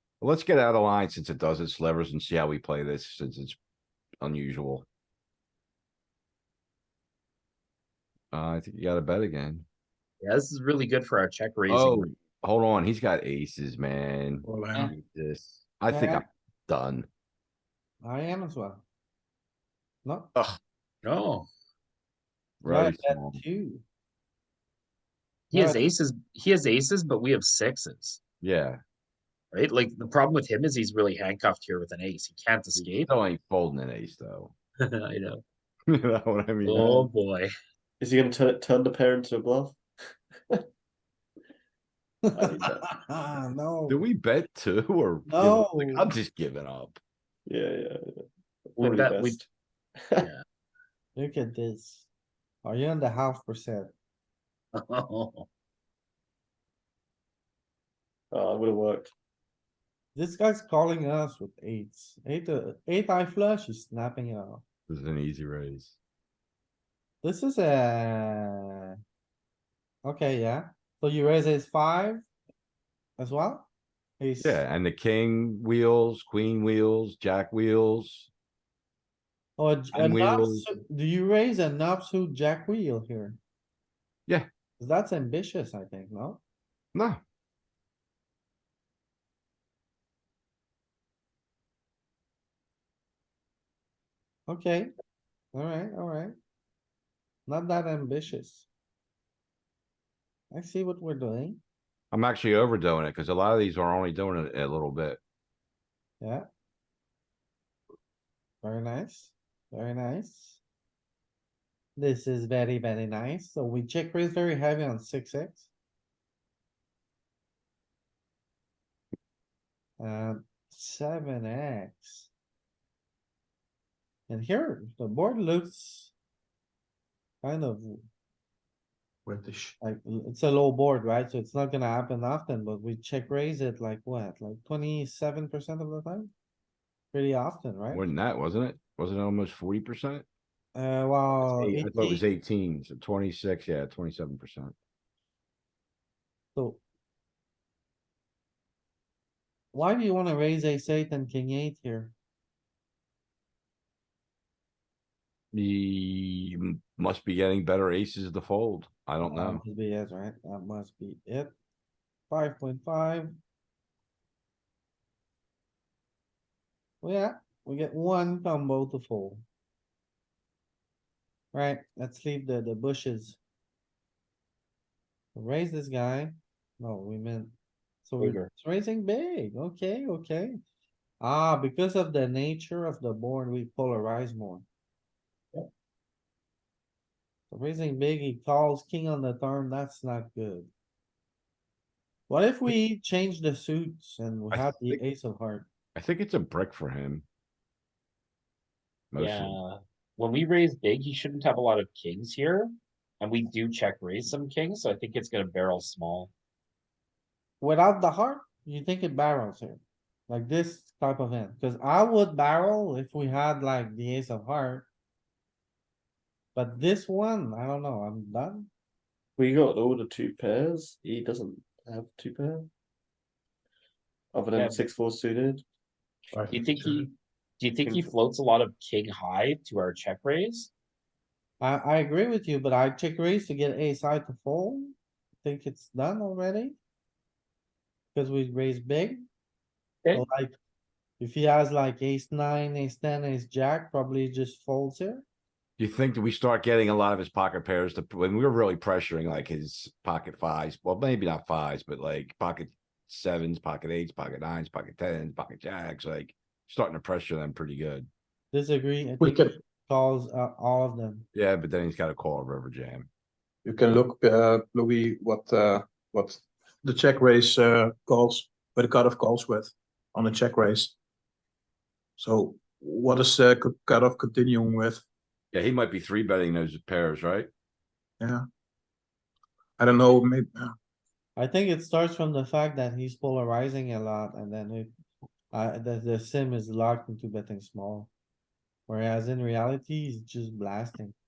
Let's get out of line since it does its slivers and see how we play this since it's unusual. Uh, I think you gotta bet again. Yeah, this is really good for our check Oh, raising. hold on, he's got aces, man. All in. Jesus. I think Yeah. I'm done. I am as well. No, No, no, Very that small. too. He has Right. aces, he has aces, but we have sixes, Yeah, right? Like, the problem with him is he's really handcuffed here with an ace. He can't he escape. still ain't folding an ace though. I know. You know what I mean? Oh, boy. Is he going to turn turn the pair into a bluff? I need that. No, Do we bet two or? give No. up? Like, I'm just giving up. Yeah, yeah. yeah. Well, Probably that we- best. look at this. Are you on the half percent? Oh, it would have worked. This guy's calling us with eights. Eight, uh, eight eye flush, he's snapping it off. This is an easy raise. This is a. Okay, yeah, so you raise ace five as well? Ace- Yeah, and the king wheels, queen wheels, jack wheels. Or j- a And nuts- we'll- do you raise a nuts who jack wheel here? Yeah. 'Cause That's ambitious, I think, no? No, Okay, alright, alright. Not that ambitious. I see what we're doing, I'm actually overdoing it because a lot of these are only doing it a little bit. yeah. Very nice, very nice. This is very, very nice, so we check raise very heavy on six X. Um, seven X. And here, the board looks. Kind of British. Like, l- it's a low board, right? So it's not gonna happen often, but we check raise it like what, like twenty-seven percent of the time? Pretty often, right? Wasn't that, wasn't it? Wasn't it almost forty percent? Uh, I wow. thought it was 18. eighteen, so twenty-six, yeah, twenty-seven percent. So. Why do you wanna raise ace eight and king eight here? He m- must be getting better aces to fold. I don't That know. must Be it, right? That must be it. Five point five. Well, yeah, we get one combo to fold. Right, let's leave the, the bushes. Raise this guy. No, we meant, so we're Bigger. it's raising big. Okay, okay. Ah, because of the nature of the board, we polarize more. So Raising big, he calls king on the turn, that's not good. What if we change the suits and we I have the think- ace of heart? I think it's a brick for him. Mostly. Yeah, when we raise big, he shouldn't have a lot of kings here, and we do check raise some kings, so I think it's gonna barrel small. Without the heart, you think it barrels here, like this type of hand, cuz I would barrel if we had like the ace of heart. But this one, I don't know, I'm done. We got all the two pairs. He doesn't have two pair. Other than Yeah. six four suited. Do you think he, do you think he Info- floats a lot of king high to our check raise? I, I agree with you, but I check raise to get ace high to fold. Think it's done already? Cause we raised big. Okay. So, Like, if he has like ace nine, ace ten, ace jack, probably just folds here. Do you think that we start getting a lot of his pocket pairs to, when we were really pressuring like his pocket fives, well, maybe not fives, but like pocket sevens, pocket eights, pocket nines, pocket tens, pocket jacks, like starting to pressure them pretty good. Disagree, I We think can, calls uh, all of them. Yeah, but then he's got a call a river jam. you can look, uh, Louis, what, uh, what the check raise, uh, calls, where the cutoff calls with on the check raise. So what is, uh, co- cutoff continuing with? Yeah, he might be three betting those pairs, right? I don't know, uh, maybe, I think it starts from the fact that he's polarizing a lot and then it, uh, the, the sim is locked into betting small. Whereas in reality, he's just blasting.